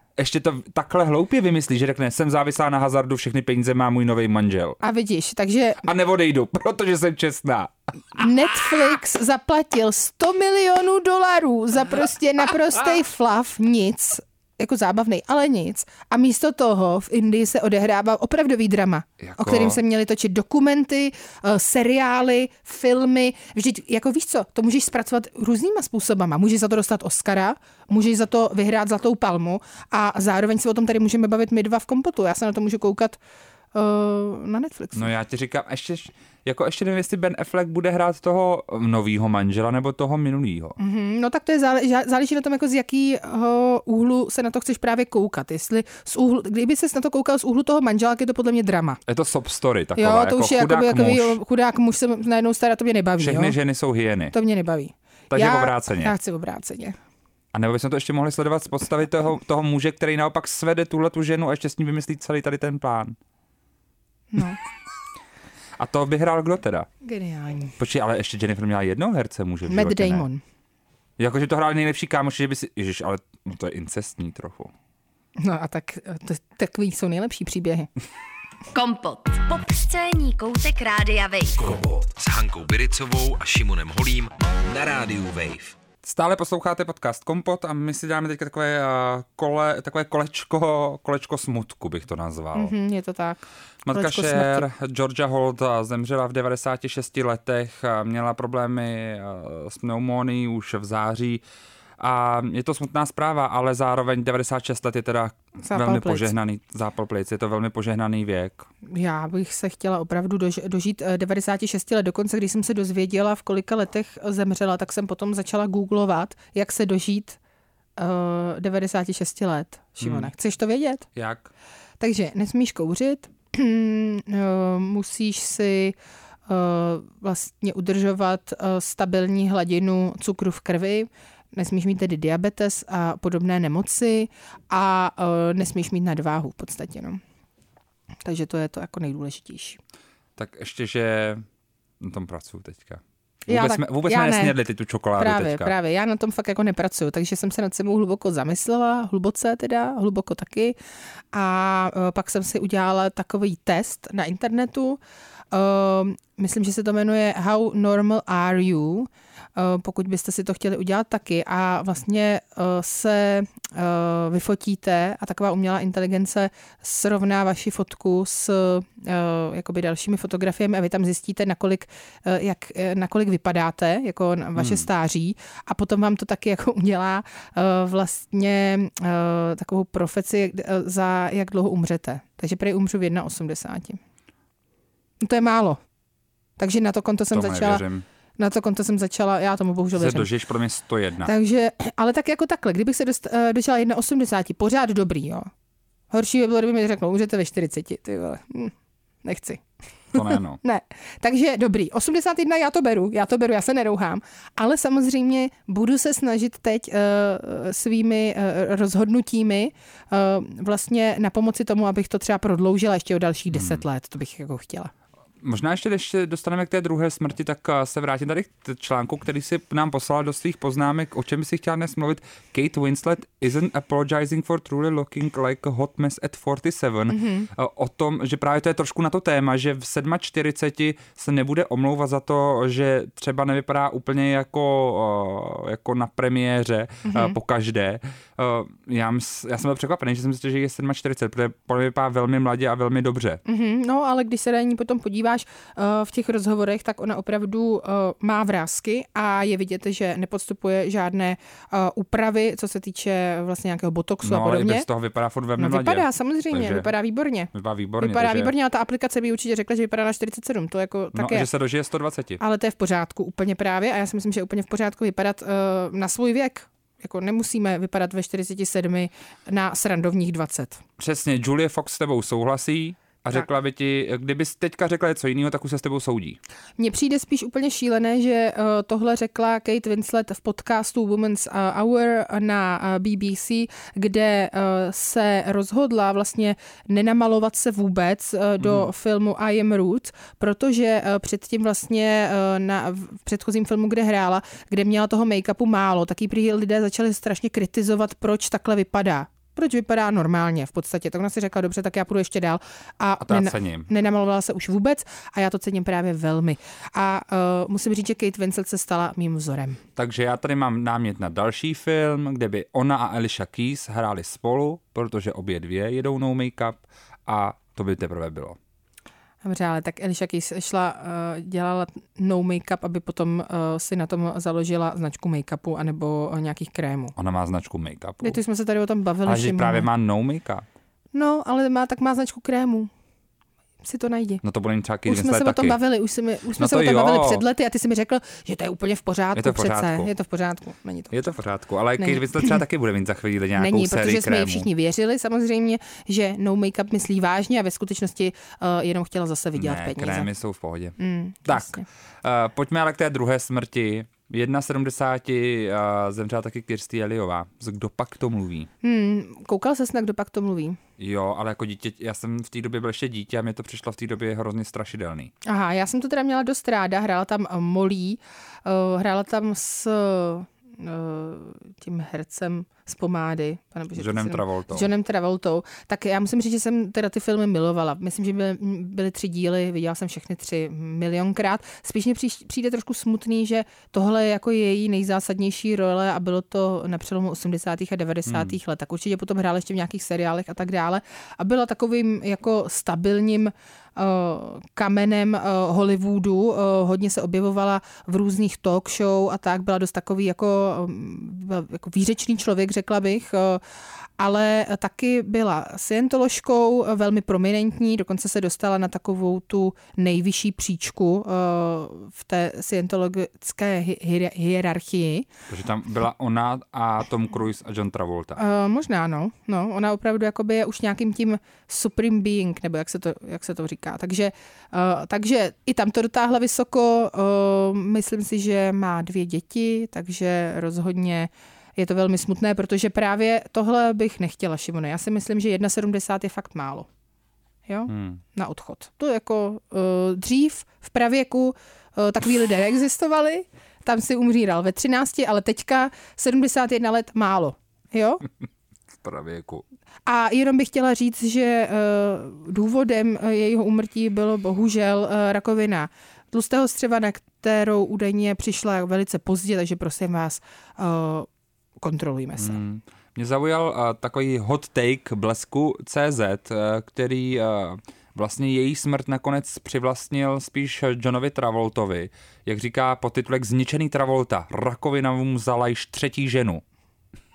ještě to takhle hloupě vymyslí, že řekne, jsem závislá na hazardu, všechny peníze má můj nový manžel. A vidíš, takže A neodejdu, protože jsem čestná. Netflix zaplatil 100 milionů dolarů za prostě naprostý fluff, nic, jako zábavný, ale nic. A místo toho v Indii se odehrává opravdový drama, Jako? o kterém se měli točit dokumenty, eh, seriály, filmy. Vždyť, jako víš co, to můžeš zpracovat různýma způsobama. Můžeš za to dostat Oscara, můžeš za to vyhrát Zlatou palmu a zároveň se o tom tady můžeme bavit my dva v kompotu. Já se na to můžu koukat uh, na Netflixu. No já ti říkám, ještě, jako ještě nevím, jestli Ben Affleck bude hrát toho novýho manžela nebo toho minulýho. Mhm, No tak to je zále, záleží na tom, jako z jakého úhlu se na to chceš právě koukat. Jestli z úhlu, kdyby ses na to koukal z úhlu toho manžela, je to podle mě drama. Je to sob story taková, jo, to jako už je chudák jakoby, jakoby, muž. chudák muž se najednou stará, to mě nebaví. Všechny jo? ženy jsou hyeny. To mě nebaví. Takže já, obráceně. Já chci obráceně. A nebo bychom to ještě mohli sledovat z podstavy toho, toho muže, který naopak svede tuhle tu ženu a ještě s ní vymyslí celý tady ten plán. No, A to by hrál kdo teda? geniální. Počkej, ale ještě Jennifer měla jednoho herce muže v Matt životě, ne? Damon. Jakože to hrál nejlepší kámoš, že by si... Ježiš, ale no to je incestní trochu. No a tak to, takový jsou nejlepší příběhy. Kompot. Popscénní koutek Rádia Wave. Kompot s Hankou Biricovou a Šimonem Holím na rádiu Wave. Stále posloucháte podcast Kompot a my si dáme teď takové, uh, kole, takové kolečko, kolečko smutku, bych to nazval. Mm-hmm. Mhm, je to tak. Matka Kolečko Cher, Georgia Holt, a zemřela v 96 letech, a měla problémy s pneumonií už v září. A je to smutná zpráva, ale zároveň 96 let je teda Zápal velmi plic. požehnaný, zápal plic, je to velmi požehnaný věk. Já bych se chtěla opravdu dož, dožít eh, 96 let. Dokonce, když jsem se dozvěděla, v kolika letech zemřela, tak jsem potom začala googlovat, jak se dožít uh, 96 let. Šimone. Hmm. Chceš to vědět? Jak? Takže nesmíš kouřit, eh, musíš si eh, vlastně udržovat eh, stabilní hladinu cukru v krvi, nesmíš mít tedy diabetes a podobné nemoci a nesmíš mít nadváhu v podstatě. No. Takže to je to jako nejdůležitější. Tak ještě, že na tom pracuji teďka. Vůbec, Já tak- jsme, vůbec já jsme ne. nesnědli ty tu čokoládu Právě, teďka. právě. Já na tom fakt jako nepracuju, takže jsem se nad sebou hluboko zamyslela, hluboce teda, hluboko taky. A uh, pak jsem si udělala takový test na internetu. Uh, myslím, že se to jmenuje How Normal Are You? Uh, pokud byste si to chtěli udělat taky a vlastně uh, se uh, vyfotíte a taková umělá inteligence srovná vaši fotku s jakoby dalšími fotografiemi a vy tam zjistíte, nakolik, jak, eh, nakolik vypadáte, jako vaše hmm. stáří a potom vám to taky jako udělá vlastně takovou profeci, za jak dlouho umřete. Takže prý umřu v 1,80. No to je málo. Takže na to konto jsem Tomu začala, nevěřím. Na to konto jsem začala, já tomu bohužel Se věřím. dožiješ podle mě 101. Takže, ale tak jako takhle, kdybych se dost, uh, dožila 1,80, pořád dobrý, jo. Horší by bylo, kdyby mi řekl, můžete ve 40, ty vole. Hm, nechci. To ne, no. Ne, takže dobrý. 81 já to beru, já to beru, já se nerouhám, ale samozřejmě budu se snažit teď uh, svými uh, rozhodnutími uh, vlastně na pomoci tomu, abych to třeba prodloužila ještě o dalších 10 Hmm. let, to bych jako chtěla. Možná ještě, když se dostaneme k té druhé smrti, tak eh, se vrátím tady k článku, který si nám poslal do svých poznámek, o čem by si chtěla dnes mluvit. Kate Winslet isn't apologizing for truly looking like a hot mess at 47. Mm-hmm. O tom, že právě to je trošku na to téma, že v 47 se nebude omlouvat za to, že třeba nevypadá úplně jako, eh, jako na premiéře mm-hmm. po každé. Eh, Já, já jsem byl překvapený, že jsem myslel, že je 47, protože podle mě vypadá velmi mladě a velmi dobře. Mhm, no, ale když se na ní potom podíváš uh, v těch rozhovorech, tak ona opravdu uh, má vrázky a je vidět, že nepodstupuje žádné uh, úpravy, co se týče vlastně nějakého botoxu No, a ale i podobně. bez toho vypadá furt velmi No, mladě. vypadá samozřejmě, Takže- vypadá výborně. Vypadá výborně. Vypadá takže, výborně, ale ta aplikace by určitě řekla, že vypadá na 47, to jako No, tak je. že se dožije 120. Ale to je v pořádku úplně právě a já si myslím, že je úplně v pořádku vypadat uh, na svůj věk. Jako nemusíme vypadat ve 47 na srandovních 20. Přesně, Julie Fox s tebou souhlasí a řekla by ti, kdybys teďka řekla něco jiného, tak už se s tebou soudí. Mně přijde spíš úplně šílené, že uh, tohle řekla Kate Winslet v podcastu Women's uh, Hour na uh, BBC, kde se rozhodla vlastně nenamalovat se vůbec do Mhm. filmu I Am Ruth, protože předtím vlastně na, v předchozím filmu, kde hrála, kde měla toho make-upu málo, tak jí prý lidé začali strašně kritizovat, proč takhle vypadá. Proč vypadá normálně v podstatě. Tak ona si řekla, dobře, tak já půjdu ještě dál. A, A to já cením. nenamalovala se už vůbec a já to cením právě velmi. A uh, musím říct, že Kate Winslet se stala mým vzorem. Takže já tady mám námět na další film, kde by ona a Alicia Keys hráli spolu, protože obě dvě jedou no make-up a to by teprve bylo. Dobře, ale tak Alicia Keys šla, uh, dělala no make-up, aby potom uh, si na tom založila značku make-upu anebo uh, nějakých krémů. Ona má značku make-upu. Teď jsme se tady o tom bavili. Ale že právě má no make-up. No, ale má, tak má značku krémů. Si to najdi. No to bude třeba Už jsme se o tom taky. bavili, už, jsme, už jsme No se to o tom jo. bavili před lety a ty jsi mi řekl, že to je úplně v pořádku Je to v přece. pořádku. Je to v pořádku, není to. Je to v pořádku, ale. Kate Winslet třeba taky bude mít za chvíli nějakou Není, sérii protože jsme ji krémů. všichni věřili samozřejmě, že no make-up myslí vážně a ve skutečnosti uh, jenom chtěla zase vydělat ne, peníze. krémy jsou v pohodě. Mm, Tak, uh, pojďme ale k té druhé smrti. 1,70 uh, zemřela taky Kirsty Eliová. Z kdo pak to mluví? Hmm, koukal ses na kdo pak to mluví? Jo, ale jako dítě, já jsem v té době byl ještě dítě a mě to přišlo v té době hrozně strašidelný. Aha, já jsem to teda měla dost ráda, hrála tam eh, Molly, uh, hrála tam s tím hercem z pomády. Pane bože, S Johnem Travoltou. S Johnem Travoltou. Tak já musím říct, že jsem teda ty filmy milovala. Myslím, že byly, byly tři díly, viděla jsem všechny tři milionkrát. Spíš mě příš- přijde trošku smutný, že tohle je jako její nejzásadnější role a bylo to na přelomu 80. a 90. Hmm. let. Tak určitě potom hrála ještě v nějakých seriálech a tak dále. A byla takovým jako stabilním uh, kamenem uh, Hollywoodu. Uh, hodně se objevovala v různých talk show a tak. Byla dost takový jako, jako výřečný člověk, řekla bych. Ale taky byla scientoložkou, velmi prominentní, dokonce se dostala na takovou tu nejvyšší příčku eh, v té scientologické hierarchii. Takže tam byla ona a Tom Cruise a John Travolta. Uh, možná, no. no. Ona opravdu jakoby je už nějakým tím supreme being, nebo jak se to, jak se to říká. Takže, uh, takže i tam to dotáhla vysoko. Uh, myslím si, že má dvě děti, takže rozhodně uh, je to velmi smutné, protože právě tohle bych nechtěla, Šimone. Já si myslím, že 1,70 je fakt málo. Jo? Hmm. Na odchod. To jako uh, dřív v pravěku uh, takový lidé neexistovali, tam si umříral ve 13, ale teďka 71 let málo. Jo? v pravěku. A jenom bych chtěla říct, že uh, důvodem jejího umrtí bylo bohužel uh, rakovina tlustého střeva, na kterou údajně přišla velice pozdě, takže prosím vás, uh, kontrolujme se. Hmm. Mě zaujal uh, takový hot take blesku CZ, uh, který uh, vlastně její smrt nakonec přivlastnil spíš Johnovi Travoltovi. Jak říká podtitulek Zničený Travolta, rakovina mu vzala již třetí ženu.